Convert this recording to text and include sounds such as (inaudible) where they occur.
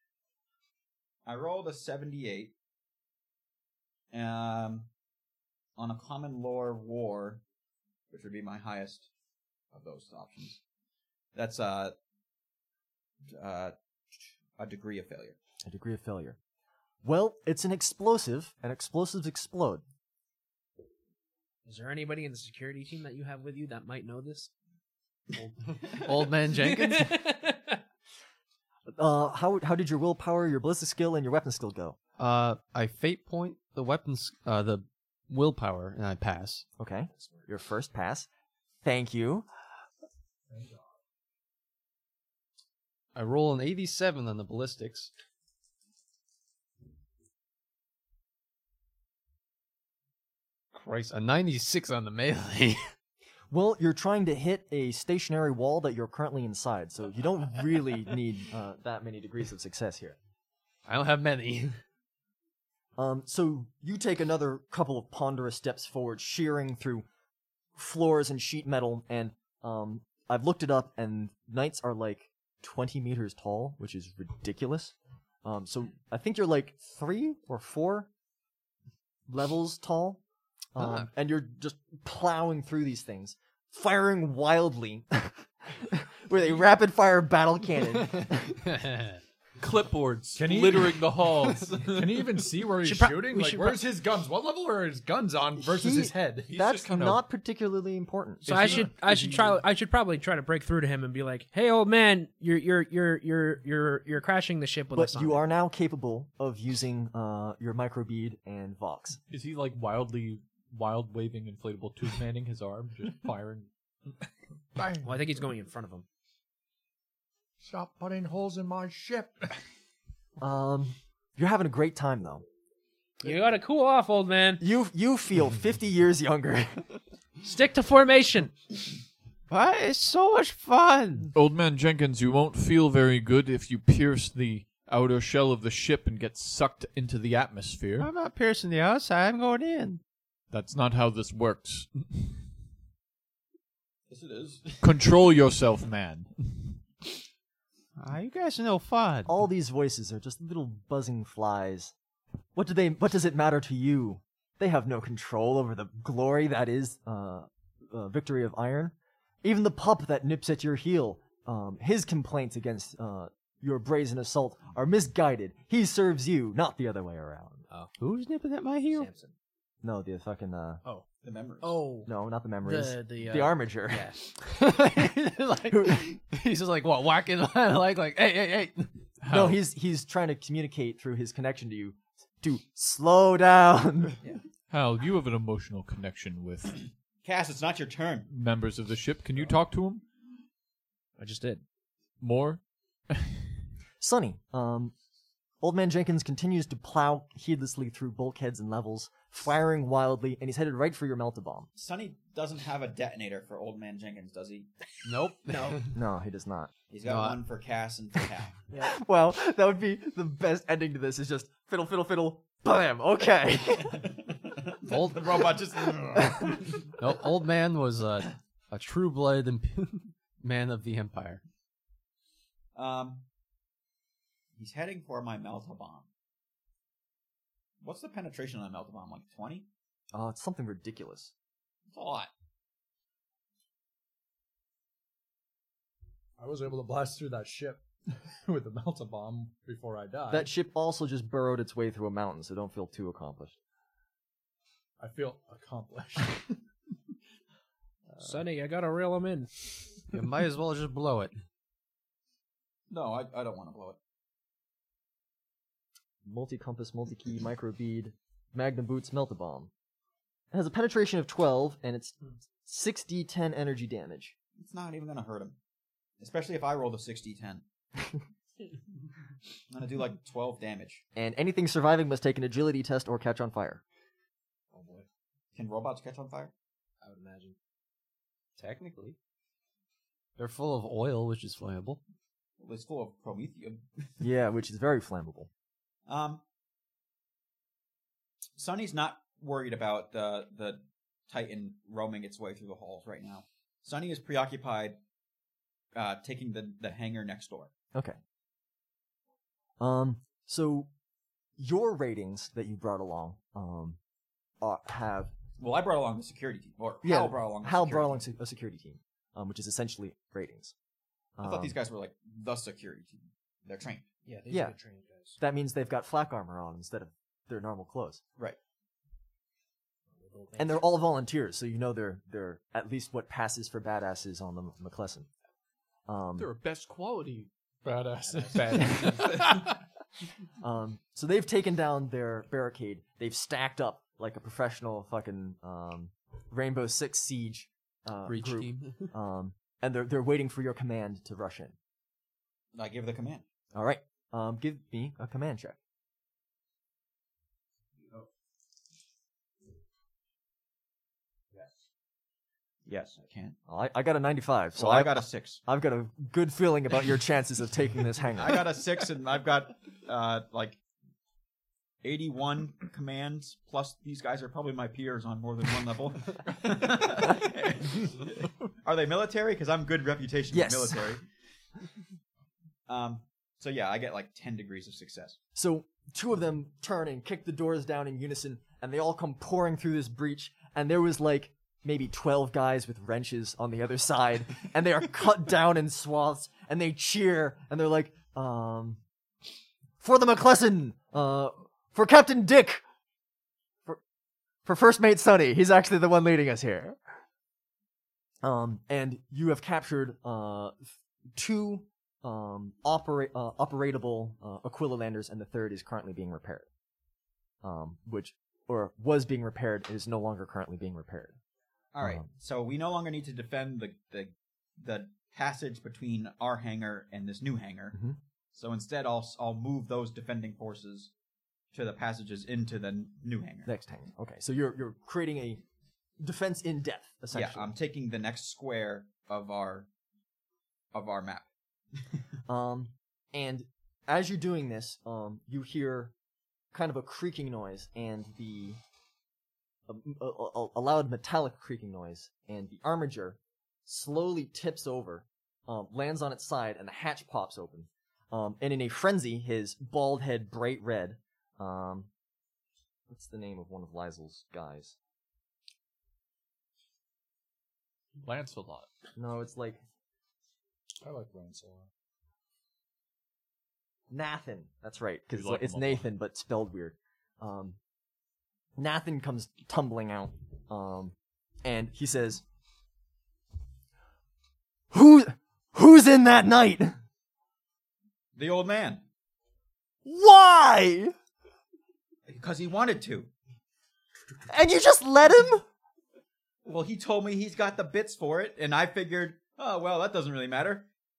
I rolled a seventy-eight. Um, on a common lore war, which would be my highest of those options. That's uh, uh, a degree of failure. A degree of failure. Well, it's an explosive, and explosives explode. Is there anybody in the security team that you have with you that might know this? Old man Jenkins. Uh, how how did your willpower, your ballistic skill, and your weapon skill go? Uh, I fate point the weapons, uh, the willpower, and I pass. Okay, your first pass. Thank you. I roll an 87 on the ballistics. Christ, a 96 on the melee. (laughs) Well, you're trying to hit a stationary wall that you're currently inside, so you don't really need uh, that many degrees of success here. I don't have many. (laughs) Um, so you take another couple of ponderous steps forward, shearing through floors and sheet metal, and um, I've looked it up, and knights are like 20 meters tall, which is ridiculous. Um, so I think you're like three or four levels tall, um, Ah. and you're just plowing through these things, firing wildly (laughs) with a rapid fire battle cannon. Clipboards Can he- littering the (laughs) halls. Can he even see where he's Should pro- shooting? we Like, should pro- where's his guns? What level are his guns on versus He- his head? (laughs) He's That's just kinda- not particularly important. So Is I he- should I is should he- try I should probably try to break through to him and be like, "Hey, old man, you're you're you're you're you're you're crashing the ship with But us." on you it." are now capable of using uh, your microbead and vox. Is he like wildly wild waving inflatable tube manning his arm, (laughs) just firing? Bang! Well, I think he's going in front of him. Stop putting holes in my ship. Um, you're having a great time though. You gotta cool off, old man. You you (laughs) feel 50 years younger. (laughs) Stick to formation. but it's so much fun. Old man Jenkins, you won't feel very good if you pierce the outer shell of the ship and get sucked into the atmosphere. Um, I'm not piercing the outside, I'm going in. That's not how this works. Yes, it is. Control yourself, (laughs) man. Ah, you guys are no fun. All these voices are just little buzzing flies. What do they? What does it matter to you? They have no control over the glory that is uh, uh, victory of iron. Even the pup that nips at your heel, um, his complaints against uh, your brazen assault are misguided. He serves you, not the other way around. Who's nipping at my heel? No, the fucking uh, The memory. Oh, no, not the memories. The, the uh, armiger. (laughs) like, he's just like, (laughs) what, whacking my leg? Like, hey, hey, hey. (laughs) No, he's he's trying to communicate through his connection to you. To slow down. Hal, you have an emotional connection with Cass, it's not your turn. members of the ship. Can you talk to him I just did. more? Sonny, um, Old Man Jenkins continues to plow heedlessly through bulkheads and levels, firing wildly, and he's headed right for your melta bomb. Sonny doesn't have a detonator for Old Man Jenkins, does he? Nope. No. No, he does not. He's got No, I- one for Cass and for Cal. Well, that would be the best ending to this is just fiddle, fiddle, fiddle, bam, (laughs) okay. Old, the (laughs) robot just. no, old man was a, a true blooded imp- (laughs) man of the empire. um, he's heading for my Melta bomb. What's the penetration on a Melta bomb? Like twenty? oh, it's something ridiculous. It's a lot. I was able to blast through that ship (laughs) with the melta bomb before I Uh, died. That ship also just burrowed its way through a mountain, so don't feel too accomplished. I feel (laughs) accomplished. Uh, Sonny, I gotta reel him in. You might as well just blow it. No, I, I don't want to blow it. multi compass, multi key, micro bead, magnum boots, melt bomb. It has a penetration of 12 and it's 6d10 energy damage. It's not even going to hurt him. Especially if I roll the 60 10. (laughs) I'm going to do like 12 damage. And anything surviving must take an agility test or catch on fire. Oh boy. Can robots catch on fire? I would imagine. Technically. They're full of oil, which is flammable. Well, it's full of promethium. Yeah, which is very flammable. Um, Sunny's not worried about the the Titan roaming its way through the halls right now. Sunny is preoccupied uh, taking the the hangar next door. Okay. Um. So, your ratings that you brought along, um, are, have Well, I brought along the security team, or Yeah, Hal brought along. The Hal security brought along team. se- a security team, um, which is essentially ratings. I thought Um, these guys were like the security team. They're trained. Yeah, these are Yeah. the That means they've got flak armor on instead of their normal clothes, Right. and they're all volunteers, so you know they're they're at least what passes for badasses on the McClellan. Um, They're best quality. Badass. Um, so they've taken down their barricade. They've stacked up like a professional fucking um, Rainbow Six siege uh, Breach group, team. um, and they're they're waiting for your command to rush in. I give the command. All right, um, give me a command check. Yes, I can. Well, I, I got a ninety-five, so So well, I I've- got a six. I've got a good feeling about your chances of taking (laughs) this hangar. I got a six, and I've got uh, like eighty-one commands. Plus, these guys are probably my peers on more than (laughs) one level. are they military? Because I'm good reputation Yes. for military. Um. So yeah, I get like ten degrees of success. So two of them turn and kick the doors down in unison, and they all come pouring through this breach. And there was like maybe twelve guys with wrenches on the other side, (laughs) and they are cut down in swaths, and they cheer, and they're like, um, for the McClellan, uh, for Captain Dick, for for First Mate Sonny. He's actually the one leading us here. Um, and you have captured uh two um, opera- uh, operatable uh, Aquila landers, and the third is currently being repaired. Um, which, or was being repaired, is no longer currently being repaired. All right. Um, so we no longer need to defend the the, the passage between our hangar and this new hangar. Mhm. So instead, I'll s- I'll move those defending forces to the passages into the n- new hangar. Next hangar. Okay, so you're you're creating a defense in depth, Yeah, essentially. I'm taking the next square of our of our map. Um, and as you're doing this, um, you hear kind of a creaking noise and the um, a, a- a- a loud metallic creaking noise, and the armiger slowly tips over, um, lands on its side, and the hatch pops open. Um, and in a frenzy, his bald head bright red. Um, what's the name of one of Liesl's guys? Lancelot. No, it's like I like Lancelot. Nathan. That's right, because We like it's him a lot. Nathan, but spelled weird. Um, Nathan comes tumbling out, um, and he says, "Who, who's in that night? The old man, Why? because he wanted to. And you just let him? Well, he told me he's got the bits for it, and I figured, oh well, that doesn't really matter.